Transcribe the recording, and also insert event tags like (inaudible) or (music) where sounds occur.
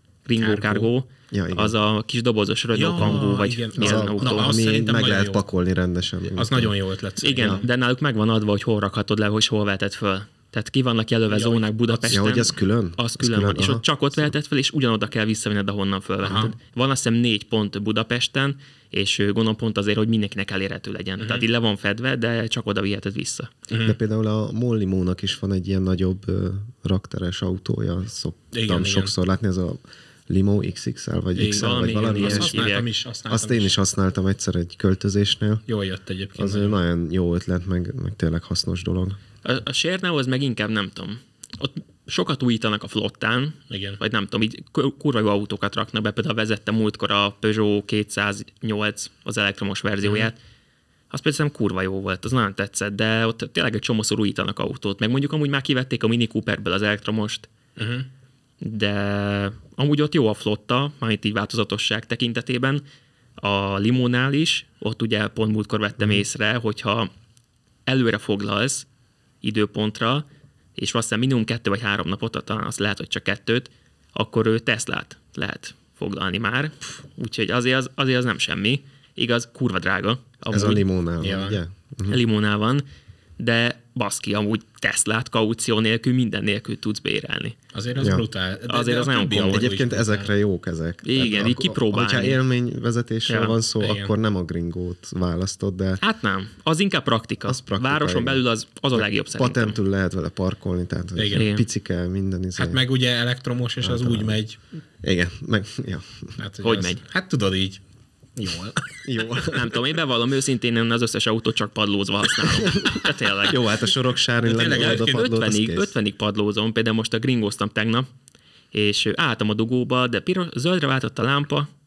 Gringo Cargo. Cargo, Ja, igen. az a kis dobozos rögyó kangó, vagy igen. milyen Az a- autó. na, az ami szerintem meg nagyon lehet jó. pakolni rendesen. Az nagyon jó ötlet. Igen, de náluk megvan adva, hogy hol rakhatod le, és hol veted föl. Tehát ki vannak jelölve Ja, zónák hogy- Budapesten. ja, hogy ez külön? Az Ez külön, külön, van, és aha. ott csak ott vehetett fel, és ugyanoda kell visszavenned, ahonnan fölvetted. Aha. Van azt hiszem négy pont Budapesten, és ö, gondolom pont azért, hogy mindenkinek elérhető legyen. Uh-huh. Tehát így le van fedve, de csak oda viheted vissza. Mhm. De például a Mollimónak is van egy ilyen nagyobb ö, rakteres autója, szoktam Igen, igen, igen. sokszor látni, ez a Limo XXL, vagy Igen, XL, valami vagy ilyen, valami ilyen Azt is ilyesmi. használtam hívják. is, használtam Azt én is használtam egyszer egy költözésnél. Jól jött egyébként. Az nagyon. nagyon, nagyon jó ötlet, meg, meg tényleg hasznos dolog. A, a Sérnau az meg inkább nem tudom. Ott sokat újítanak a flottán, Igen. vagy nem tudom, így k- kurva jó autókat raknak be, például vezettem múltkor a Peugeot 208, az elektromos verzióját, az például szerintem kurva jó volt, az nagyon tetszett, de ott tényleg egy csomószor újítanak autót, meg mondjuk amúgy már kivették a Mini Cooperből az elektromost, Uh-huh. de amúgy ott jó a flotta, mármint így változatosság tekintetében. A limónál is, ott ugye pont múltkor vettem Mhm. mm. észre, hogyha előre foglalsz időpontra, és azt hiszem minimum kettő vagy három napot, talán azt lehet, hogy csak kettőt, akkor ő Teslát lehet foglalni már. Pff, Úgyhogy azért az, azért az nem semmi. Igaz, kurva drága. Amúgy, ez a Mhm. amúgy. Limónál van, Ja. ugye? Limónál van, de baszki, amúgy Teslát kaució nélkül, minden nélkül tudsz bérelni. Azért az Ja. brutál. De, Azért de az a nagyon többi komoly. autó is Egyébként brutál. ezekre jók ezek. Igen, így akkor- kipróbálni. Hogyha élményvezetésről Ja. ja, van szó, Igen. igen. akkor nem a gringót választod, de Hát nem, az inkább praktika. Az praktika, Városon igen. belül az, az a legjobb szerintem. patentül lehet vele parkolni, tehát hogy Igen. Igen. picike minden izé. Hát meg ugye elektromos, Hát és az úgy megy. Igen, meg, ja. Hát, Hogy az- megy? Hát tudod így. Jól. Jó. Nem tudom, én bevallom őszintén, én az összes autót csak padlózva (laughs) használom. De tényleg. (laughs) Jó, hát a sorok sárni tényleg lenne oda egyébként padlót, az 50-ig, kész. 50-ig padlózom, például most a gringóztam tegnap, és ö, álltam a dugóba, de piros, zöldre váltott a lámpa,